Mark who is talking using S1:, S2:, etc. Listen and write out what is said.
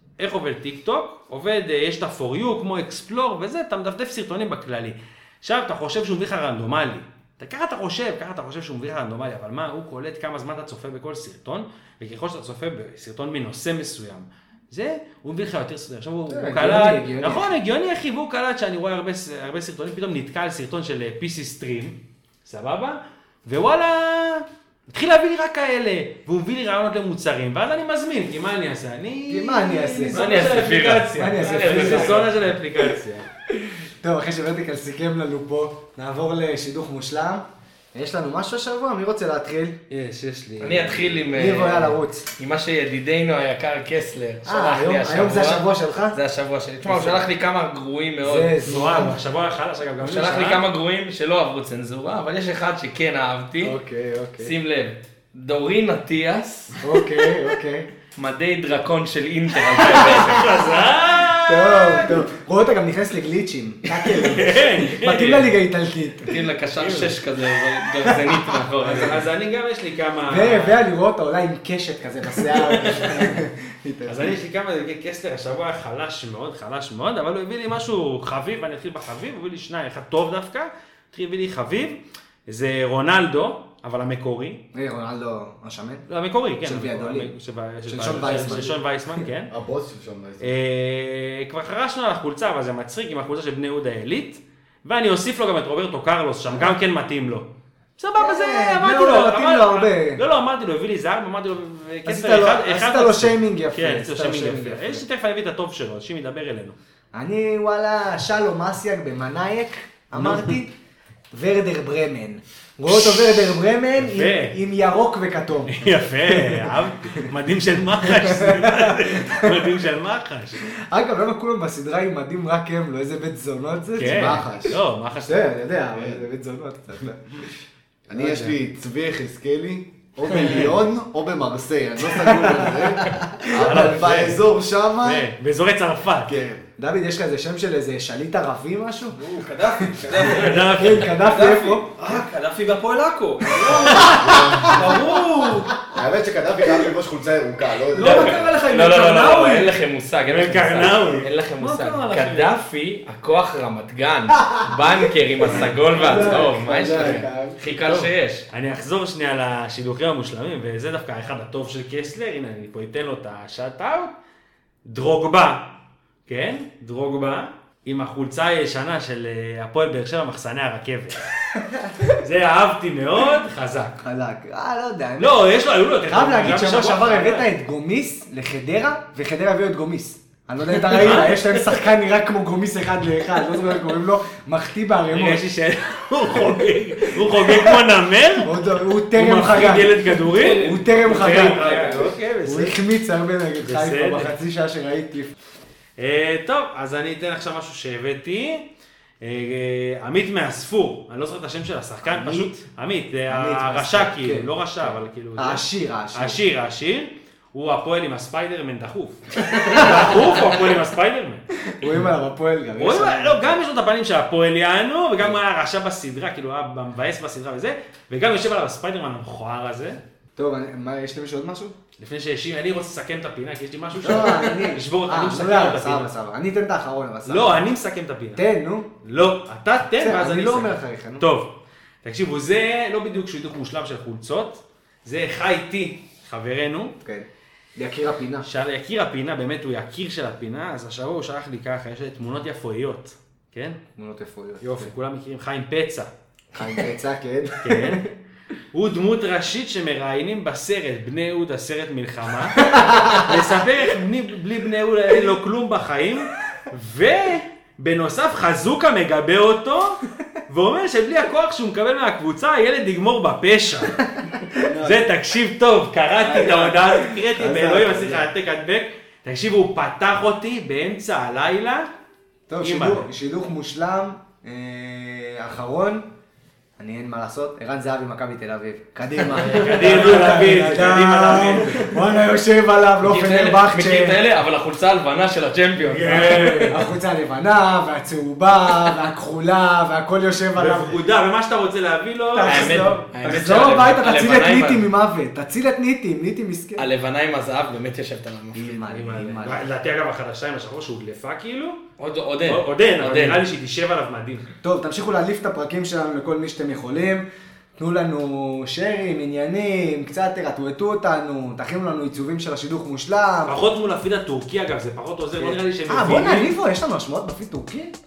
S1: איך עובד טיק טוק? עובד, אה, יש את ה-for you כמו אקספלור וזה, אתה מדפדף סרטונים בכללי. עכשיו, אתה חושב שהוא מביא לך רנדומלי. אתה ככה אתה חושב, ככה אתה חושב שהוא מביא לך רנדומלי, אבל מה, הוא קולט כמה זמן אתה צופה בכל סרטון, וככל שאתה צופה בסרטון מנושא מסוים, זה, הוא מביא לך יותר סרטונים. עכשיו הוא הוא
S2: הגיוני,
S1: קלט,
S2: הגיוני.
S1: נכון, הגיוני אחי, והוא קלט שאני רואה הרבה ס- הרבה סרטונים, פתאום נתקע על סרטון של אה, PC Stream, סבבה? ווואלה, התחיל להביא לי רק כאלה, והוא מביא לי רעיונות למוצרים, ואז אני מזמין, כי מה אני אעשה? אני...
S2: כי מה אני אעשה?
S1: זונה
S2: מה
S3: אני
S1: של
S3: אעשה, פירה?
S1: האפליקציה.
S2: מה אני אעשה, פירה?
S1: אני זונה של האפליקציה.
S2: טוב, אחרי שוורטיקל סיכם לנו פה, נעבור לשידוך מושלם. יש לנו משהו השבוע? מי רוצה להתחיל?
S1: יש, יש לי.
S3: אני אתחיל עם...
S2: ניבו,
S3: אה,
S2: יאללה, רוץ.
S3: עם מה שידידנו היקר קסלר
S2: אה,
S3: שלח
S2: היום
S3: לי
S2: היום
S3: השבוע.
S2: זה השבוע שלך?
S3: זה השבוע שלי. תשמע, הוא שלח לי כמה גרועים מאוד.
S2: זה
S1: וואו,
S2: זמן.
S1: השבוע החלש, אגב, גם
S3: הוא
S1: לי
S3: שלח לי
S1: שלח.
S3: כמה גרועים שלא עברו צנזורה, אבל יש אחד שכן אהבתי.
S2: אוקיי, אוקיי.
S3: שים לב, דורין אטיאס,
S2: אוקיי, אוקיי.
S3: מדי דרקון של אינטר.
S2: טוב, טוב. רואה אותה גם נכנס לגליצ'ים.
S1: כן,
S2: מתאים לליגה האיטלקית.
S3: מתאים לקשר
S2: כאילו.
S3: שש כזה, זו גרזנית מאחורי.
S2: אה,
S1: אז- אה, אז אני גם יש לי כמה...
S2: ו- ואני רואה אותה עולה עם קשת כזה בשיער.
S1: אז אני יש לי כמה דרגי קסלר, השבוע היה חלש מאוד, חלש מאוד, אבל הוא הביא לי משהו חביב, אני אתחיל בחביב, הוא הביא לי שניים, אחד טוב דווקא, התחיל הביא לי חביב, זה רונלדו, אבל המקורי,
S2: אה, רונלדו השמן?
S1: לא, המקורי, כן.
S2: של ויאדוליד.
S1: של וי-
S2: של
S1: של
S2: שון
S1: וי-
S2: וייסמן.
S1: של שון וייסמן, כן.
S4: הבוס של שם וייסמן.
S1: אה, כבר חרשנו על החולצה, אבל זה מצחיק, עם החולצה של בני יהודה עילית, ואני אוסיף לו גם את רוברטו קרלוס, שם גם כן מתאים לו. סבבה,
S2: אה,
S1: זה, אמרתי
S2: בני
S1: לו,
S2: יהודה, מתאים לו
S1: אמר-
S2: הרבה.
S1: לא, לא, אמרתי לו, הביא לי זהב, אמרתי לו,
S2: עשית
S1: קסלר,
S2: לו-
S1: אחד-
S2: עשית
S1: אחד-
S2: לו שיימינג יפה,
S1: כן, עשית
S2: עשית
S1: לו
S2: לו
S1: שיימינג
S2: שיימינג יפה.
S1: יפה. יש לי תכף להביא את הטוב שלו, אז שימי ידבר אלינו.
S2: אני וואלה שלום אסיאג במנאייק, אמרתי, ורדר ברמן. רואה אותו ורדר ברמן עם-
S1: יפה.
S2: עם ירוק וכתום.
S1: יפה, אהבתי. מדהים של מח"ש, מדהים של מח"ש.
S2: אגב, למה כולם בסדרה עם מדים רק הם לא? איזה בית זונות זה?
S1: כן,
S4: מח"ש.
S1: לא, מח"ש.
S2: זה, אני יודע, אבל זה בית זונות קצת. לא?
S4: אני יש לי צבי יחזקאלי, או בליון או במרסיי, אני לא סגור על זה, אבל באזור
S2: אה,
S4: שמה,
S1: זה, באזורי צרפת.
S4: כן.
S2: דוד, יש לך איזה שם של איזה שליט ערבי משהו?
S5: נו, קדאפי, קדאפי.
S1: ידעתי.
S2: כן, קדאפי איפה? לא,
S5: אה, קדאפי בהפועל עכו. ברור.
S4: האמת שקדאפי גם ללבוש חולצה ירוקה, לא
S5: לא, מה
S4: יודע.
S5: קרה לך עם
S3: לא, לא, לא, לא, אין
S5: קרנאווי?
S3: לכם מושג, אין לכם
S1: קרנאווי.
S3: מושג. אין לכם מושג.
S5: קרה לכם?
S3: קדאפי, הכוח רמת גן, בנקר עם הסגול והצהוב, מה יש לכם? הכי קל שיש.
S1: אני אחזור שנייה לשידוכים המושלמים, וזה דווקא האחד הטוב של קסלר, הנה אני פה אתן לו את השאט אאוט. דרוגבה, כן? דרוגבה, עם החולצה הישנה של אה, הפועל באר שבע, מחסני הרכבת. זה אהבתי מאוד, חזק.
S2: חלק. אה, לא יודע.
S1: לא, יש לו, היו לו יותר
S2: חייב
S1: חזקים,
S2: להגיד,
S1: גם
S2: שבוע שעבר
S1: אחר.
S2: הבאת את גומיס לחדרה, וחדרה הביאו את גומיס. אני לא יודע אם אתה ראית, יש להם שחקן נראה כמו גומיס אחד לאחד, לא זוכר איך קוראים לו, מחטיא
S1: רגע,
S2: בערימות.
S1: יש לי שאלה, הוא חוגג, הוא חוגג כמו נמר?
S2: עוד לא, הוא
S1: הוא
S2: טרם
S1: מפחיד
S2: חגג.
S1: ילד כדורי?
S2: הוא טרם חגג.
S1: רגע, אוקיי,
S2: הוא
S1: בסדר.
S2: החמיץ הרבה נגד
S1: בסדר.
S2: חיפה בחצי שעה שראיתי.
S1: אה, טוב, אז אני אתן עכשיו משהו שהבאתי. אה, אה, עמית מהספור, אני לא זוכר את השם של השחקן,
S2: עמית?
S1: פשוט עמית, זה
S2: עמית
S1: הרשע
S2: מהספור,
S1: כאילו,
S2: כן.
S1: לא רשע, אבל כאילו... זה-
S2: העשיר, העשיר.
S1: העשיר, העשיר, הוא הפועל עם הספיידרמן דחוף. דחוף הוא הפועל עם הספיידרמן.
S2: רואים עליו הפועל גם.
S1: רואים,
S2: יש
S1: לא, גם יש לו את הפנים של הפועל יענו, וגם הוא היה רשע בסדרה, כאילו הוא היה מבאס בסדרה וזה, וגם יושב עליו הספיידרמן המכוער הזה.
S2: שם. טוב, אני- מה, יש למישהו עוד משהו?
S1: לפני שהאשים, אני רוצה לסכם את הפינה, כי יש לי משהו ש...
S2: לא, אני...
S1: לשבור אותה,
S2: אה,
S1: אני מסכם
S2: לא,
S1: את הפינה.
S2: סבבה, סבבה. אני אתן את האחרון, אבל סבבה.
S1: לא, אני מסכם את הפינה.
S2: תן, נו.
S1: לא, אתה תן,
S2: בסדר,
S1: ואז אני
S2: אני לא
S1: אסכם.
S2: אומר אחריך, נו.
S1: טוב, תקשיבו, זה לא בדיוק שידוך מושלם של חולצות, זה חי טי, חברנו,
S2: כן. יקיר הפינה.
S1: שעל יקיר הפינה, באמת הוא יקיר של הפינה, אז השבוע הוא שלח לי ככה, יש לי תמונות יפואיות, כן?
S2: תמונות רפואיות.
S1: יופי, כולם מכירים, חיים פצע,
S2: חיים פצע, כן.
S1: כן? הוא דמות ראשית שמראיינים בסרט בני יהודה, סרט מלחמה, מספר איך בני, בלי בני יהודה אין לו כלום בחיים, ובנוסף חזוקה מגבה אותו, ואומר שבלי הכוח שהוא מקבל מהקבוצה, הילד יגמור בפשע. זה, תקשיב טוב, קראתי את ההודעה הזאת, קראתי, ואלוהים מצליח להעתק הדבק. תקשיב, הוא פתח אותי באמצע הלילה.
S2: טוב,
S1: אימא.
S2: שידוך- שידוך מושלם, אה, אחרון. אני אין מה לעשות, ערן זהבי, מכבי תל אביב. קדימה.
S1: קדימה להבין, קדימה להבין.
S2: וואלה, יושב עליו, לא
S3: מכיר את
S2: פנר
S3: אלה- מכיר את
S2: בחצ'ה.
S3: האלה, אבל החולצה הלבנה של הג'מפיון.
S2: החולצה הלבנה, והצהובה, והכחולה, והכל יושב עליו.
S1: בפקודה, ומה שאתה רוצה להביא לו.
S3: האמת-
S2: תחזור-
S3: האמת
S2: תחזור
S3: שהלבנה-
S2: הביתה, תציל את
S3: הלבנה עם
S2: ניטי
S3: ה-
S2: ממוות. תציל את ניטי, ניטי מסכן.
S3: הלבנה עם הזהב באמת יושבת עליו.
S2: אימא, אימא, אימא.
S1: לדעתי אגב החדשה עם השחור שהודלפה כאילו,
S3: עוד עוד אין.
S1: עוד אין, אבל
S3: עוד אין.
S1: נראה לי שהיא תשב עליו מדהים.
S2: טוב, תמשיכו להדליף את הפרקים שלנו לכל מי שאתם יכולים. תנו לנו שרים, עניינים, קצת תרטוטו אותנו, תכינו לנו עיצובים של השידוך מושלם.
S1: פחות מול הפיד הטורקי אגב, זה פחות עוזר, לא נראה לי שהם
S2: אה, בואנה, ניבו, יש לנו השמעות בפיד טורקי?